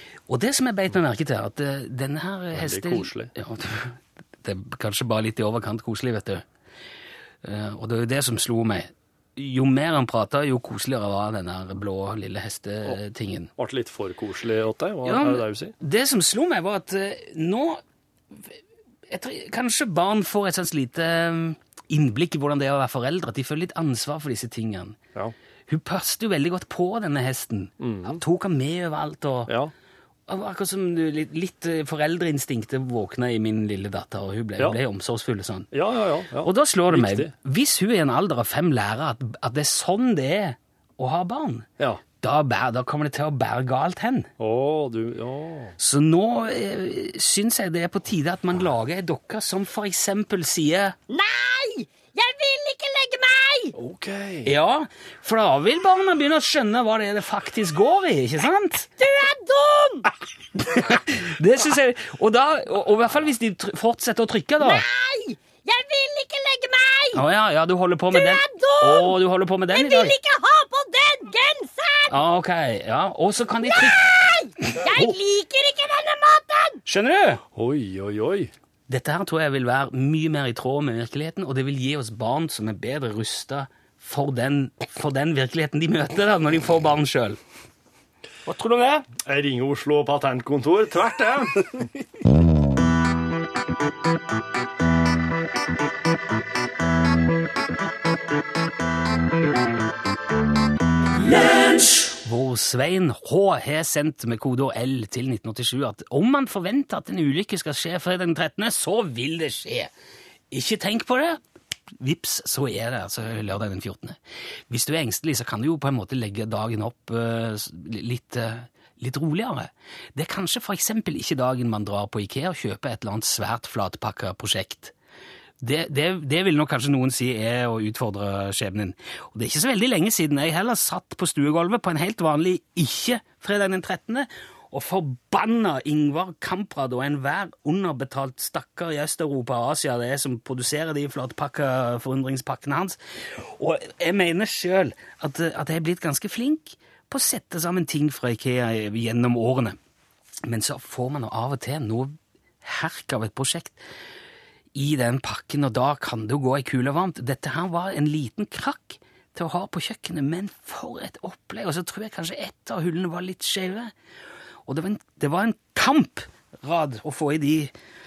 Og det som jeg beit meg merke til, at eh, denne her hesten koselig. Ja, det er kanskje bare litt i overkant koselig, vet du. Eh, Og det er jo det som slo meg. Jo mer han prata, jo koseligere var den der blå, lille hestetingen. Ble litt for koselig åt deg, hva Ja, er det det du sier? Det som slo meg, var at eh, nå tror, Kanskje barn får et sånt lite eh, innblikk i hvordan det er å være foreldre, at de føler litt ansvar for disse tingene. Ja. Hun passet jo veldig godt på denne hesten. Han tok han med overalt. og... ja. Akkurat som litt, litt eh, foreldreinstinktet våkna i min lille datter, og hun ble, Ja. ble omsorgsfull og sånn. Ja, ja, ja. Og da slår det meg, hvis hun i en alder av fem lærer at, at det er sånn det er å ha barn, Ja. Da, bærer, da kommer det til å bære galt hen. Å, du Ja. Så nå eh, syns jeg det er på tide at man lager ei dokke som for eksempel sier Nei! Jeg vil ikke legge meg! OK. Ja, for da vil barna begynne å skjønne hva det er det faktisk går i, ikke sant? Du er dum! Det synes jeg, og, da, og, og i hvert fall hvis de tr fortsetter å trykke, da. Nei! Jeg vil ikke legge meg! Å ja, ja, du holder på med Du den. er dum! Å, du holder på med den i dag. ikke ha på den genseren! Ah, ok, ja. Og så kan de trykke. Jeg liker ikke denne maten! Skjønner du? Oi, oi, oi. Dette her tror jeg vil være mye mer i tråd med virkeligheten, og det vil gi oss barn som er bedre rusta for den, for den virkeligheten de møter da, når de får barn sjøl. Hva tror du om det? Jeg ringer Oslo patentkontor. Tvert det. Tor Svein H. har sendt med kodeord L til 1987 at om man forventer at en ulykke skal skje fredag den 13., så vil det skje. Ikke tenk på det. Vips, så er det altså lørdag den 14. Hvis du er engstelig, så kan du jo på en måte legge dagen opp uh, litt, uh, litt roligere. Det er kanskje eksempel ikke dagen man drar på Ikea og kjøper et eller annet svært flatpakka prosjekt. Det, det, det vil nok kanskje noen si er å utfordre skjebnen. Og det er ikke så veldig lenge siden jeg heller satt på stuegulvet på en helt vanlig ikke-fredag den 13. og forbanna Ingvar Kamprad og enhver underbetalt stakkar i Øst-Europa og Asia det er som produserer de flatpakka forundringspakkene hans. Og jeg mener sjøl at, at jeg er blitt ganske flink på å sette sammen ting fra Ikea gjennom årene. Men så får man av og til noe herk av et prosjekt i den pakken, og da kan det jo gå i kule varmt. Dette her var en liten krakk til å ha på kjøkkenet, men for et opplegg! Og så tror jeg kanskje ett av hullene var litt skjeve. Og det var en, det var en kamprad å få i de